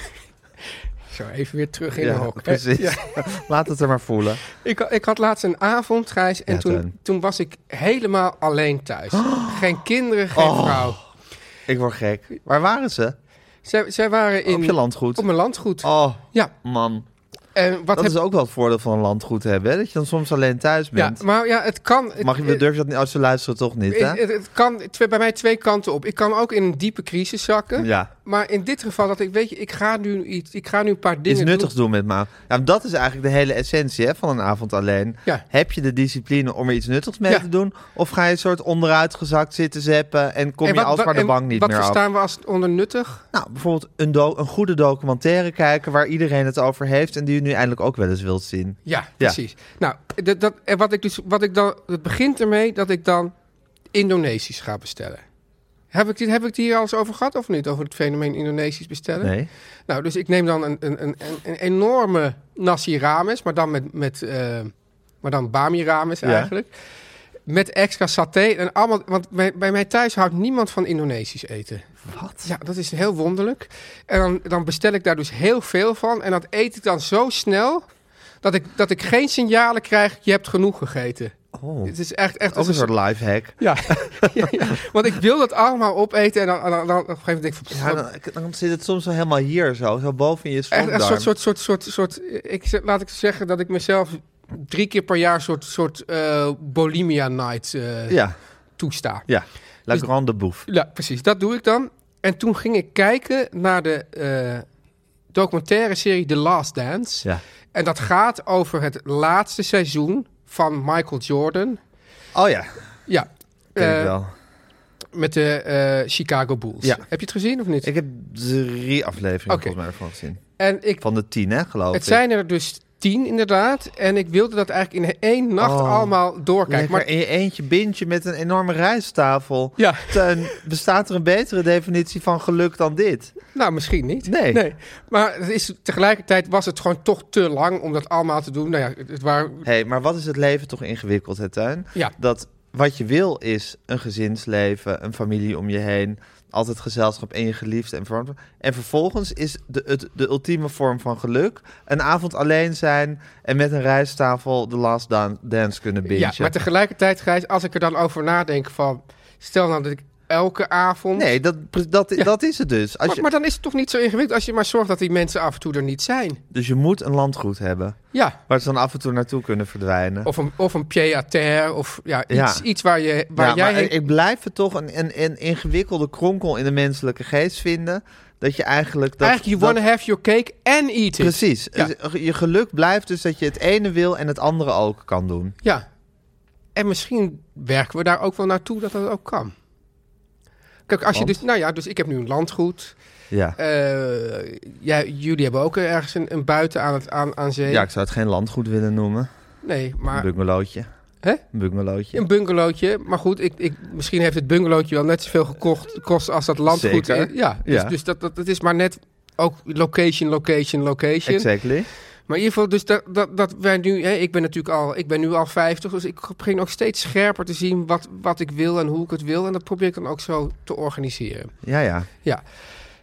Zo, even weer terug in Ja, de hok. hè? precies. Ja. Laat het er maar voelen. Ik, ha- ik had laatst een avond, Gijs, en Ja, Teun. toen, toen was ik helemaal alleen thuis. Geen kinderen, geen Oh. vrouw. Ik word gek. Waar waren ze? Zij, zij waren in... Op je landgoed. Op mijn landgoed. Oh, Ja, man. en wat Dat heb is ook wel het voordeel van een landgoed hebben. Hè? Dat je dan soms alleen thuis ja, bent. maar ja, het kan. het- Mag je, we durven dat niet, als ze luisteren toch niet, het, hè? het, het kan twee- bij mij twee kanten op. Ik kan ook in een diepe crisis zakken. Ja. maar in dit geval dat ik, weet je, ik ga nu, iets, ik ga nu een paar dingen Iets nuttigs doen. doen met maat. Ja, maar dat is eigenlijk de hele essentie hè, van een avond alleen. Ja. Heb je de discipline om er iets nuttigs mee Ja. te doen? Of ga je een soort onderuitgezakt zitten zeppen en kom En je alsmaar de en bank niet wat meer af? verstaan we als onder nuttig? Nou, bijvoorbeeld een, do- een goede documentaire kijken waar iedereen het over heeft en die je nu eindelijk ook wel eens wilt zien. Ja, precies. Nou, dat, dat, en wat ik dus, wat ik dan, het begint ermee dat ik dan Indonesisch ga bestellen. Heb ik, dit, heb ik het hier al eens over gehad of niet? Over het fenomeen Indonesisch bestellen? Nee? Nou, dus ik neem dan een, een, een, een- een enorme nasi rames, maar dan met, met eh, maar dan bami rames Ja. eigenlijk. Met extra saté en allemaal, want bij, bij mij thuis houdt niemand van Indonesisch eten. Wat? Ja, dat is heel wonderlijk. En dan, dan bestel ik daar dus heel veel van en dat eet ik dan zo snel dat ik, dat ik geen signalen krijg, je hebt genoeg gegeten. Oh. Het is echt, echt Ook een soort live hack. Ja. ja, ja. want ik wil dat allemaal opeten en dan, dan, dan, op een gegeven moment denk ik van... Ja, dan, dan zit het soms wel helemaal hier zo, zo boven in je Echt slokdarm. een soort, soort, soort, soort, soort ik, zeg- laat ik zeggen dat ik mezelf drie keer per jaar soort, soort eh, bulimia night eh, Ja, toesta. ja. La Dus- grande bouffe. Ja, precies. Dat doe ik dan. En toen ging ik kijken naar de eh, documentaire serie The Last Dance. Ja. En dat gaat over het laatste seizoen van Michael Jordan. Oh ja, Ja. ken ik eh, wel. met de eh, Chicago Bulls. Ja. Heb je het gezien of niet? Ik heb drie afleveringen Oké. volgens mij ervan gezien. en ik Van de tien, hè, geloof Het ik. zijn er dus tien inderdaad. En ik wilde dat eigenlijk in één nacht Oh, allemaal doorkijken. Lekker Maar in je eentje bindje met een enorme rijsttafel. Ja. Teun, bestaat er een betere definitie van geluk dan dit? nou, misschien niet. Nee. Maar het is, tegelijkertijd was het gewoon toch te lang om dat allemaal te doen. Nou ja, het, het waren... Hé, hey, maar wat is het leven toch ingewikkeld, hè, Tuin? Ja. Dat wat je wil is een gezinsleven, een familie om je heen, altijd gezelschap en je geliefde en verwant. En vervolgens is de, het, de ultieme vorm van geluk een avond alleen zijn en met een rijsttafel de last dan- dance kunnen bingen. Ja, maar tegelijkertijd, Gijs, als ik er dan over nadenk van... Stel nou dat ik elke avond... Nee, dat, dat, dat is het dus. Als Maar, je, maar dan is het toch niet zo ingewikkeld als je maar zorgt dat die mensen af en toe er niet zijn. Dus je moet een landgoed hebben. Ja. Waar ze dan af en toe naartoe kunnen verdwijnen. Of een, of een pied à terre, of ja, Ja. iets, iets waar, je, waar ja, jij... maar heen- ik, ik blijf het toch een, een, een ingewikkelde kronkel in de menselijke geest vinden. Dat je eigenlijk... Dat, Eigenlijk, you wanna dat- have your cake and eat it. Precies. Ja. Dus Je geluk blijft dus dat je het ene wil en het andere ook kan doen. Ja. En misschien werken we daar ook wel naartoe dat dat ook kan. Kijk, als je Want? dus, nou ja, dus ik heb nu een landgoed. Ja. Eh, jij- jullie hebben ook ergens een, een buiten aan, het, aan, aan zee. ja, ik zou het geen landgoed willen noemen. nee, Een maar bungalowtje. Hè? Een bungalowtje. een bungalowtje. Maar goed, ik, ik, misschien heeft het bungalowtje wel net zoveel gekocht gekost als dat landgoed. Zeker. Eh, Ja, dus, Ja. dus dat, dat, dat is maar net ook location, location, location. Exactly. Maar in ieder geval, dus dat, dat, dat wij nu, hè, ik ben natuurlijk al, ik ben nu al 50, dus ik begin ook steeds scherper te zien wat, wat ik wil en hoe ik het wil. En dat probeer ik dan ook zo te organiseren. Ja, ja. Ja.